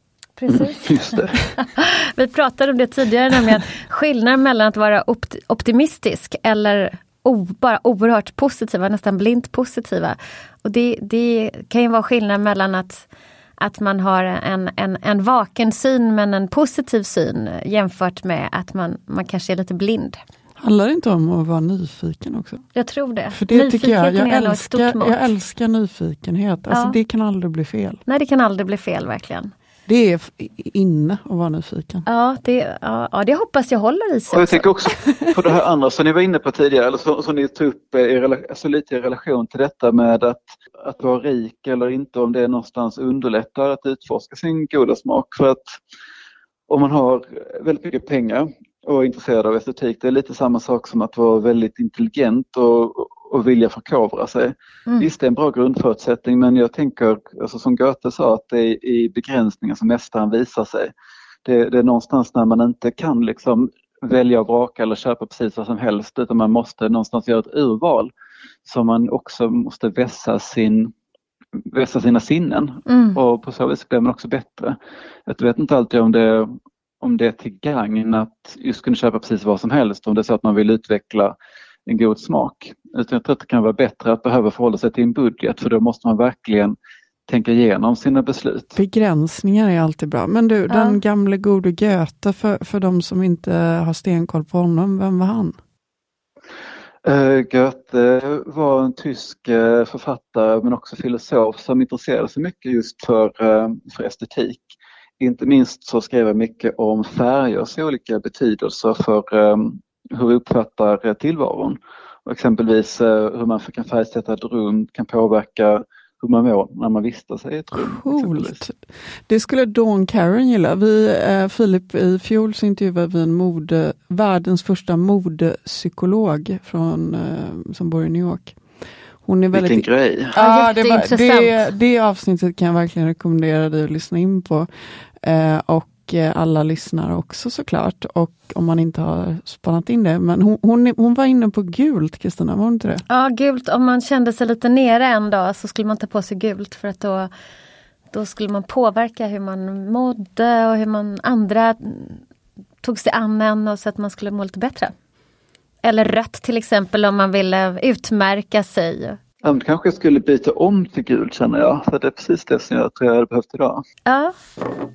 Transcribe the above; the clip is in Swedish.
Precis. Det. Vi pratade om det tidigare, nämligen skillnaden mellan att vara opt optimistisk eller o, bara oerhört positiva, nästan blint positiva. Och det, det kan ju vara skillnad mellan att, att man har en, en, en vaken syn men en positiv syn jämfört med att man, man kanske är lite blind. Handlar det inte om att vara nyfiken också? Jag tror det. För det tycker jag, jag, älskar, jag älskar nyfikenhet. Alltså ja. Det kan aldrig bli fel. Nej, det kan aldrig bli fel verkligen. Det är inne att vara nyfiken. Ja, det, ja, det hoppas jag håller i sig. Och jag tänker också på det här andra som ni var inne på tidigare, eller som, som ni tog upp i, alltså lite i relation till detta med att, att vara rik eller inte, om det någonstans underlättar att utforska sin goda smak. För att om man har väldigt mycket pengar och intresserad av estetik, det är lite samma sak som att vara väldigt intelligent och, och vilja förkovra sig. Mm. Visst, det är en bra grundförutsättning men jag tänker, alltså som Goethe sa, att det är i begränsningar som mästaren visar sig. Det, det är någonstans när man inte kan liksom välja och vraka eller köpa precis vad som helst utan man måste någonstans göra ett urval. Så man också måste vässa, sin, vässa sina sinnen mm. och på så vis blir man också bättre. Jag vet inte alltid om det, om det är till gagn att just kunna köpa precis vad som helst om det är så att man vill utveckla en god smak. Utan jag tror att det kan vara bättre att behöva förhålla sig till en budget för då måste man verkligen tänka igenom sina beslut. Begränsningar är alltid bra. Men du, ja. den gamle gode Goethe, för, för de som inte har stenkoll på honom, vem var han? Uh, Goethe var en tysk uh, författare men också filosof som intresserade sig mycket just för, uh, för estetik. Inte minst så skrev han mycket om färgers olika betydelser för um, hur vi uppfattar tillvaron. Och exempelvis eh, hur man kan färgsätta ett rum kan påverka hur man mår när man vistas i ett rum. Coolt! Det skulle Dawn Karen gilla. Vi, eh, Filip, i fjol så intervjuade vi en mode, världens första modepsykolog från, eh, som bor i New York. Hon är väldigt... Vilken grej! Ja, det, det, det avsnittet kan jag verkligen rekommendera dig att lyssna in på. Eh, och alla lyssnare också såklart. Och om man inte har spannat in det. Men hon, hon, hon var inne på gult, Kristina, var hon inte det? Ja, gult. Om man kände sig lite nere en dag så skulle man ta på sig gult för att då, då skulle man påverka hur man mådde och hur man andra tog sig an en och så att man skulle må lite bättre. Eller rött till exempel om man ville utmärka sig. Ja, men kanske jag skulle byta om till gult känner jag. För det är precis det som jag tror jag hade behövt idag. Ja.